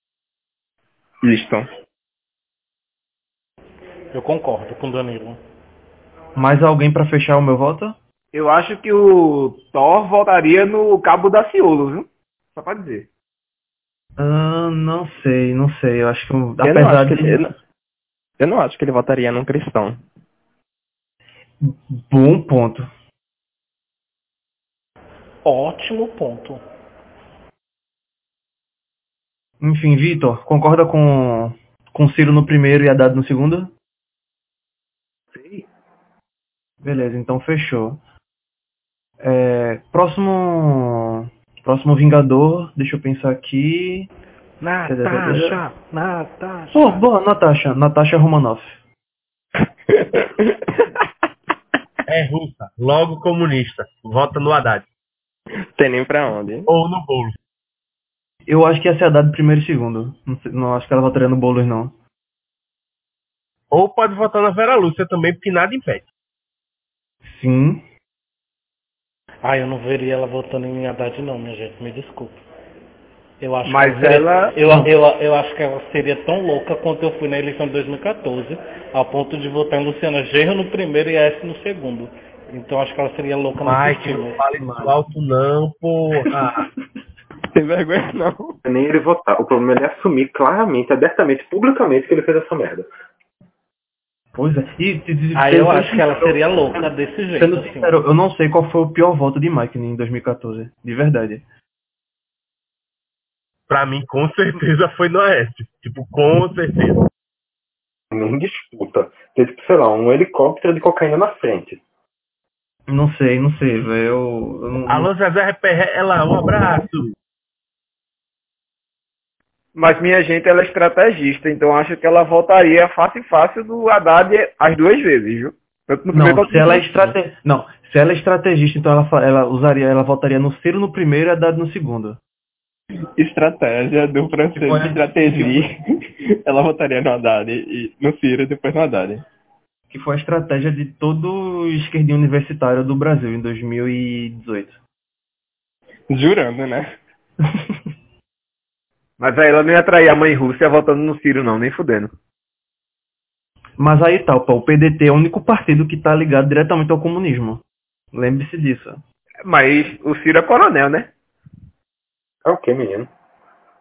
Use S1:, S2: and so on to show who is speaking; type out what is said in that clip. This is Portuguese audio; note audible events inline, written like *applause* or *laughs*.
S1: Liston.
S2: Eu concordo com o Danilo.
S3: Mais alguém pra fechar o meu voto?
S4: Eu acho que o Thor voltaria no Cabo da Ciolo, viu? Só pra dizer.
S3: Ah, não sei, não sei. Eu acho que eu-
S1: eu, não
S3: apesar
S1: acho que
S3: de
S1: ele, eu não- eu não acho que ele votaria num cristão.
S3: bom ponto.
S2: Ótimo ponto.
S3: Enfim, Vitor, concorda com com Ciro no primeiro e Haddad no segundo? Sim. Beleza, então fechou. É, próximo próximo Vingador, deixa eu pensar aqui.
S2: Natasha, Natasha.
S3: Pô, boa, Natasha, Natasha Romanoff.
S5: É russa, logo comunista. Vota no Haddad.
S1: Tem nem pra onde.
S5: Ou no bolo.
S3: Eu acho que ia ser Haddad primeiro e segundo. Não, sei- não acho que ela votaria no Boulos, não.
S5: Ou pode votar na Vera Lúcia também, porque nada impede.
S3: Sim.
S2: Ah, eu não veria ela votando em Haddad não, minha gente, me desculpe. Eu acho
S4: Mas
S2: que seria-
S4: ela-
S2: eu, eu, eu acho que ela seria tão louca quanto eu fui na eleição de 2014, ao ponto de votar em Luciana Gerro no primeiro e S no segundo. Então acho que ela seria louca na
S5: Mike,
S2: estilo.
S5: não fale isso alto não, porra.
S1: Tem vergonha não.
S6: Nem ele votar. O problema é ele assumir claramente, abertamente, publicamente que ele fez essa merda.
S3: Pois é. E, e- e- sendo
S2: Aí Ah, eu acho que ela
S3: sincero-
S2: seria louca desse jeito,
S3: Sendo
S2: assim.
S3: sincero, eu não sei qual foi o pior voto de Mike em 2014. De verdade.
S5: pra mim, com *laughs* certeza foi no Oeste. Tipo, com certeza.
S6: Nem disputa. Tem, tipo, sei lá, um helicóptero de cocaína na frente.
S3: Não sei, não sei, velho. Eu, eu
S2: Ah,
S3: não-
S5: Alô, José Perré, ela, um abraço.
S4: Mas minha gente, ela é estrategista, então acho que ela voltaria fácil e fácil do Haddad as duas vezes, viu? Tanto no primeiro
S3: Não,
S4: quanto
S3: se
S4: no
S3: ela é
S4: segundo.
S3: estrate... não, se ela é estrategista, então ela, fa- ela usaria, ela votaria no Ciro no primeiro e Haddad no segundo.
S1: Estratégia do francês
S5: Tipo,
S3: Olha,
S5: né?
S1: de estratégia. *laughs* Ela votaria no Haddad e no Ciro e depois no Haddad.
S3: Que foi a estratégia de todo esquerdinho universitário do Brasil em 2018.
S1: Jurando, né?
S4: Mas aí ela não ia trair a mãe Rússia votando no Ciro, não, nem fudendo.
S3: Mas aí tal, pô, o PDT é o único partido que tá ligado diretamente ao comunismo. Lembre-se disso.
S4: Mas o Ciro é coronel, né?
S6: É o que, menino?